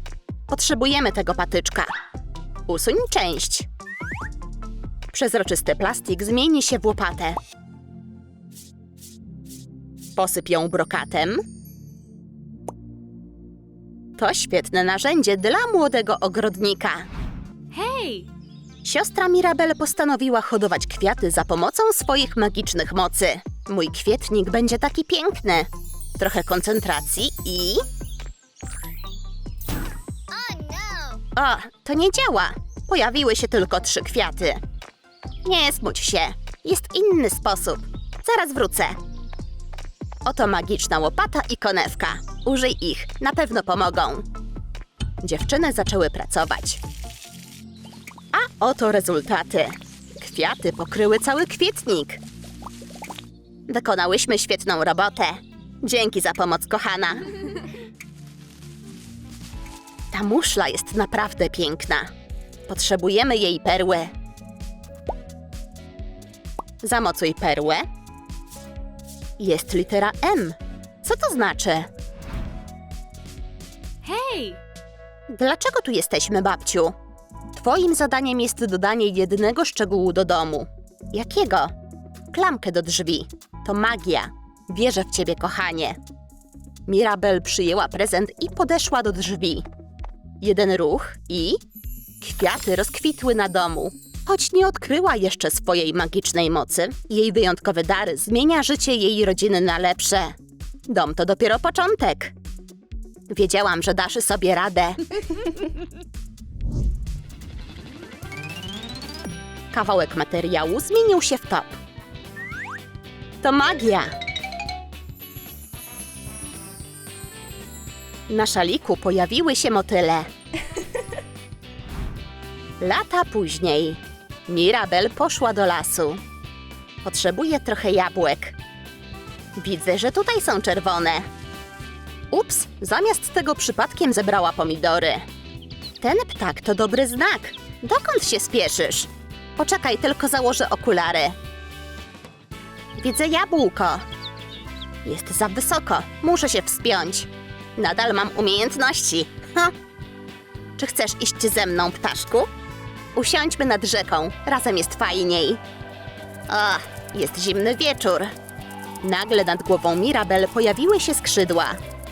Potrzebujemy tego patyczka. Usuń część. Przezroczysty plastik zmieni się w łopatę. Posyp ją brokatem. To świetne narzędzie dla młodego ogrodnika. Hej! Siostra Mirabel postanowiła hodować kwiaty za pomocą swoich magicznych mocy. Mój kwietnik będzie taki piękny. Trochę koncentracji i... O, to nie działa. Pojawiły się tylko trzy kwiaty. Nie smuć się. Jest inny sposób. Zaraz wrócę. Oto magiczna łopata i konewka. Użyj ich, na pewno pomogą. Dziewczyny zaczęły pracować. A oto rezultaty. Kwiaty pokryły cały kwietnik. Wykonałyśmy świetną robotę. Dzięki za pomoc, kochana. Ta muszla jest naprawdę piękna. Potrzebujemy jej perły. Zamocuj perłę. Jest litera M. Co to znaczy? Hej! Dlaczego tu jesteśmy, babciu? Twoim zadaniem jest dodanie jednego szczegółu do domu. Jakiego? Klamkę do drzwi. To magia. Wierzę w ciebie, kochanie. Mirabel przyjęła prezent i podeszła do drzwi. Jeden ruch i kwiaty rozkwitły na domu. Choć nie odkryła jeszcze swojej magicznej mocy, jej wyjątkowy dar zmienia życie jej rodziny na lepsze. Dom to dopiero początek. Wiedziałam, że dasz sobie radę. Kawałek materiału zmienił się w top. To magia! Na szaliku pojawiły się motyle. Lata później Mirabel poszła do lasu. Potrzebuję trochę jabłek. Widzę, że tutaj są czerwone. Ups, zamiast tego przypadkiem zebrała pomidory. Ten ptak to dobry znak. Dokąd się spieszysz? Poczekaj, tylko założę okulary. Widzę jabłko. Jest za wysoko. Muszę się wspiąć. Nadal mam umiejętności. Ha. Czy chcesz iść ze mną, ptaszku? Usiądźmy nad rzeką. Razem jest fajniej. Ach, jest zimny wieczór. Nagle nad głową Mirabel pojawiły się skrzydła.